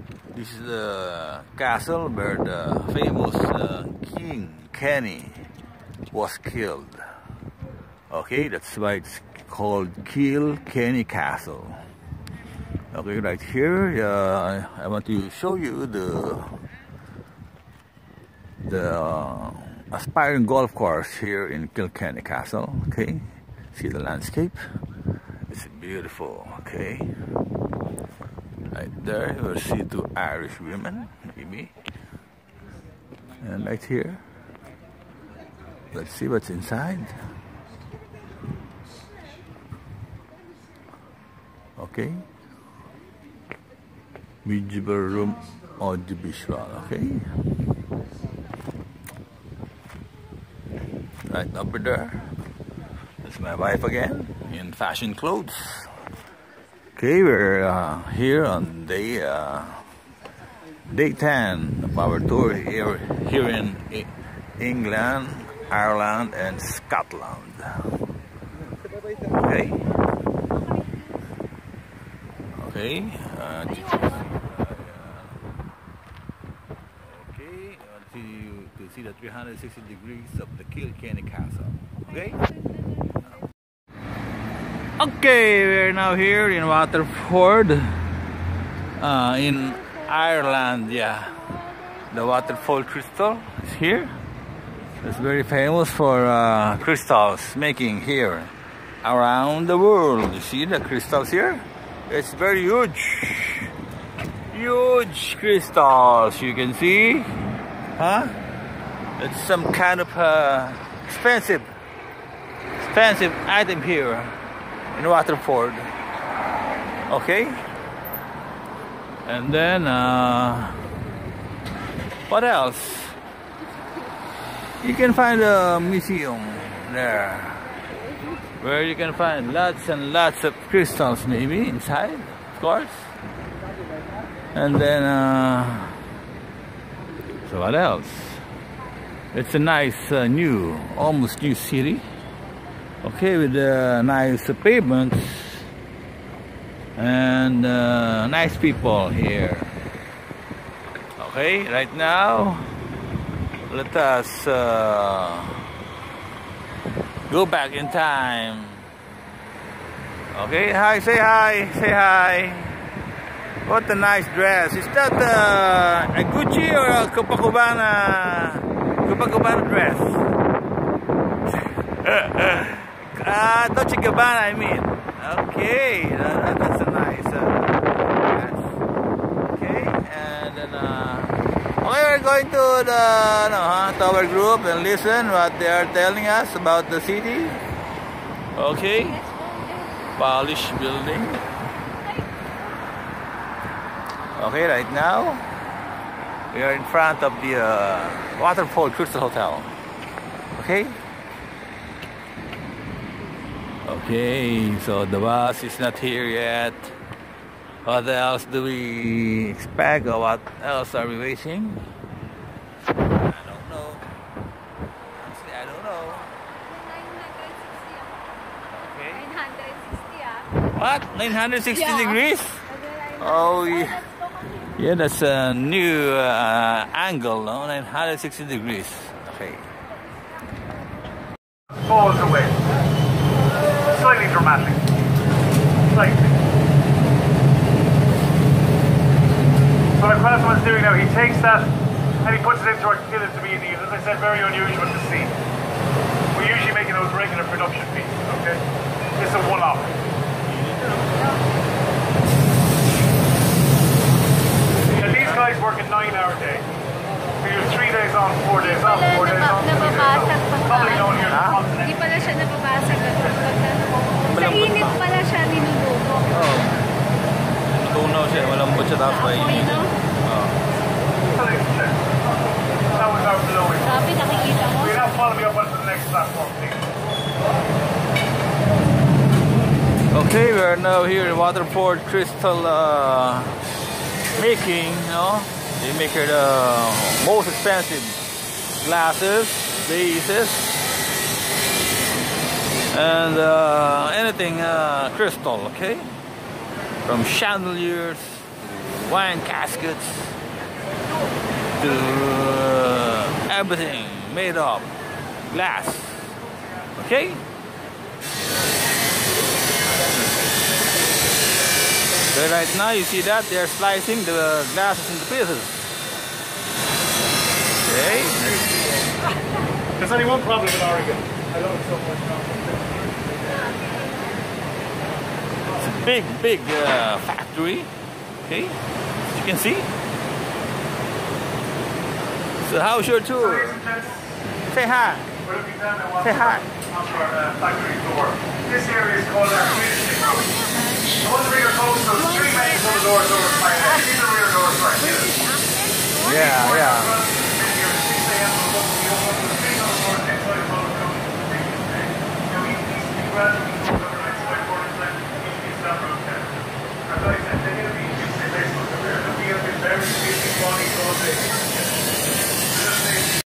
this is the castle where the famous uh, King Kenny was killed. Okay, that's why it's called Kilkenny Castle. Okay, right here, uh, I want to show you the the uh, aspiring golf course here in Kilkenny Castle. Okay, see the landscape. It's beautiful. Okay. Right there, you will see two Irish women, maybe. And right here, let's see what's inside. Okay. Visible room audiovisual, okay? Right over there. That's my wife again, in fashion clothes. Okay, we're uh, here on day uh, day 10 of our tour here here in England, Ireland, and Scotland. Okay. Okay. Uh, okay. To, to see the 360 degrees of the Kilkenny Castle. Okay. Okay, we're now here in Waterford, uh, in Ireland. Yeah, the Waterford crystal is here. It's very famous for uh, crystals making here around the world. You see the crystals here? It's very huge, huge crystals. You can see, huh? It's some kind of uh, expensive, expensive item here in Waterford. Okay? And then, uh, what else? You can find a museum there where you can find lots and lots of crystals, maybe inside, of course. And then, uh, so what else? It's a nice, uh, new, almost new city okay with the nice pavements and uh, nice people here okay right now let us uh, go back in time okay hi say hi say hi what a nice dress is that uh, a Gucci or a Copacabana Copacabana dress Ah, Dolce Gabbana, I mean. Okay, that, that's a nice. Uh, yes. Okay, and then we're going to the no, tower group and listen what they are telling us about the city. Okay, Polish building. Okay, right now we are in front of the uh, Waterford Crystal Hotel. Okay. Okay, so the bus is not here yet. What else do we expect or what else are we waiting? I don't know. Honestly, I don't know. 960 Okay. 960 ah. What? 960 Yeah. degrees? Oh, yeah. Yeah, that's a new uh, angle, no? 960 degrees. Okay. falls away. Slightly dramatic. Slightly. What our craftsman's doing now, he takes that and he puts it into our killers to be eaten. As I said, very unusual to see. We're usually making those regular production pieces, okay? This is a one-off. Yeah, these guys work a nine-hour day. So you have three days on, four days off, Wala four days naba- on, four days nababasag off. pagka- Probably known here in the Ha? continent. Hindi pala siya nababasag at pagka... Sa Malambot init pa. pala siya niluluto. Oh. Tunaw siya, malambot siya tapos may Apoy, no? Oh. That was our blowing. Grabe, nakikita mo. We're now following me up onto the next platform, please. Okay, we are now here in Waterford Crystal uh, making, you know, they make the most expensive glasses, vases, and uh, anything uh, crystal, okay? From chandeliers, wine caskets, to uh, everything made of glass, okay? So right now you see that they're slicing the glasses into pieces. Okay. There's only one problem in Oregon. I love it so much. It's a big, big uh, factory. Okay. As you can see. So how's your tour? Ladies Say hi. we're looking down at Say hi. onto our uh, factory floor. This area is called our finishing want rear there's three doors over. These are the rear doors right here. Yeah, yeah.